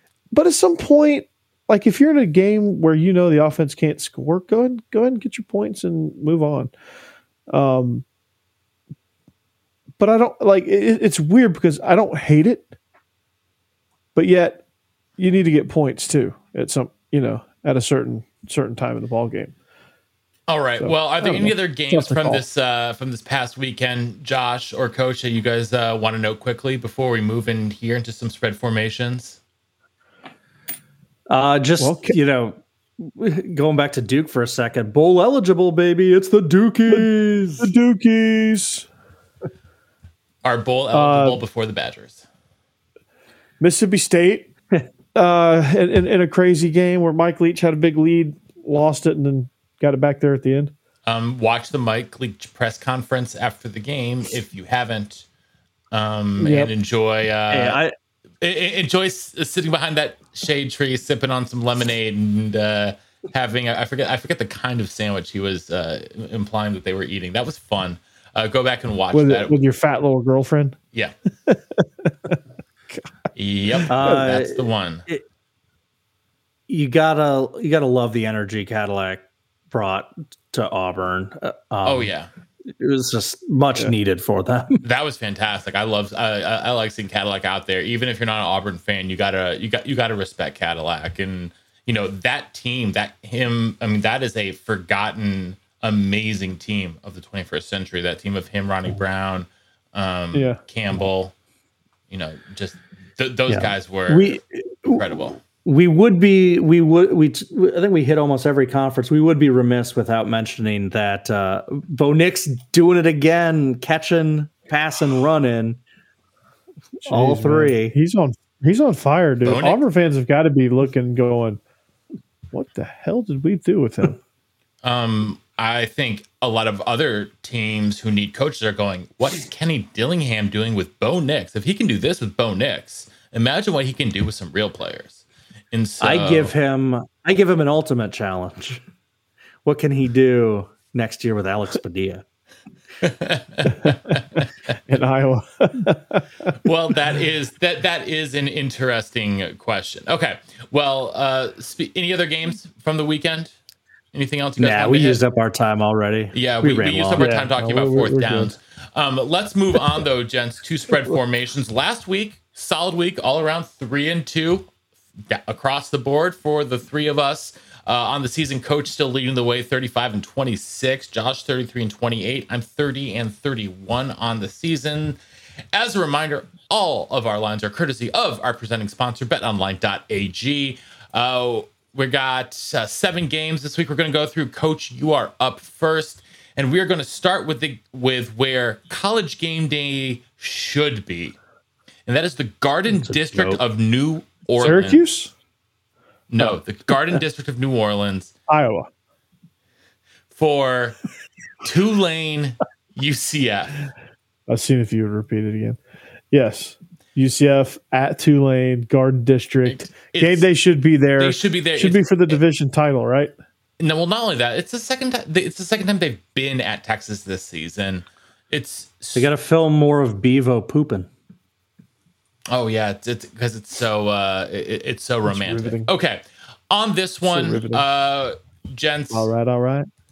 but at some point, like if you're in a game where you know the offense can't score, go ahead, go ahead and get your points and move on. Um, but I don't like it, it's weird because I don't hate it, but yet you need to get points too at some you know at a certain certain time in the ball game. All right. So, well, are there any know. other games from this uh, from this past weekend, Josh or Coach, that you guys uh, want to know quickly before we move in here into some spread formations? Uh, just well, you know, going back to Duke for a second. Bowl eligible, baby. It's the Dukies. The, the Dukies are bowl eligible uh, before the Badgers. Mississippi State uh, in, in, a crazy game where Mike Leach had a big lead, lost it, and then got it back there at the end? Um, watch the Mike Leach press conference after the game if you haven't, um, yep. and enjoy. Uh, hey, I, enjoy sitting behind that shade tree, sipping on some lemonade, and uh, having I forget I forget the kind of sandwich he was uh, implying that they were eating. That was fun. Uh, go back and watch with, that with your fat little girlfriend. Yeah. yep, uh, that's the one. It, you gotta you gotta love the energy Cadillac brought to Auburn. Uh, um, oh yeah, it was just much yeah. needed for them. That was fantastic. I love I, I like seeing Cadillac out there. Even if you're not an Auburn fan, you gotta you got you gotta respect Cadillac and you know that team that him. I mean that is a forgotten amazing team of the 21st century. That team of him, Ronnie Brown, um, yeah. Campbell. You know, just th- those yeah. guys were we, incredible we would be we would we I think we hit almost every conference. We would be remiss without mentioning that uh, Bo Nix doing it again, catching, passing, running, Jeez, all three. Man. He's on he's on fire, dude. Bo Auburn Nix. fans have got to be looking, going, "What the hell did we do with him?" um, I think a lot of other teams who need coaches are going, "What is Kenny Dillingham doing with Bo Nix? If he can do this with Bo Nix, imagine what he can do with some real players." And so I give him I give him an ultimate challenge. What can he do next year with Alex Padilla? in Iowa. well, that is that that is an interesting question. Okay. Well, uh spe- any other games from the weekend? Anything else? You guys nah, we used up our time already. Yeah, we, we, we used up our time talking about 4th downs. Um, let's move on though, gents. Two spread formations. Last week, solid week, all around three and two across the board for the three of us. Uh, on the season, coach still leading the way 35 and 26. Josh 33 and 28. I'm 30 and 31 on the season. As a reminder, all of our lines are courtesy of our presenting sponsor, betonline.ag. Uh, we got uh, seven games this week. We're going to go through. Coach, you are up first, and we are going to start with the with where college game day should be, and that is the Garden District joke. of New Orleans. Syracuse? No, the Garden District of New Orleans. Iowa. For Tulane UCF. I've seen if you would repeat it again. Yes. UCF at Tulane, Garden District. It's, Game day should be there. They should be there. Should it's, be for the division it, title, right? No, well, not only that, it's the second time. It's the second time they've been at Texas this season. It's they got to film more of Bevo pooping. Oh yeah, it's because it's, it's, so uh, it, it's so romantic. Okay, on this one, so uh, gents. All right, all right.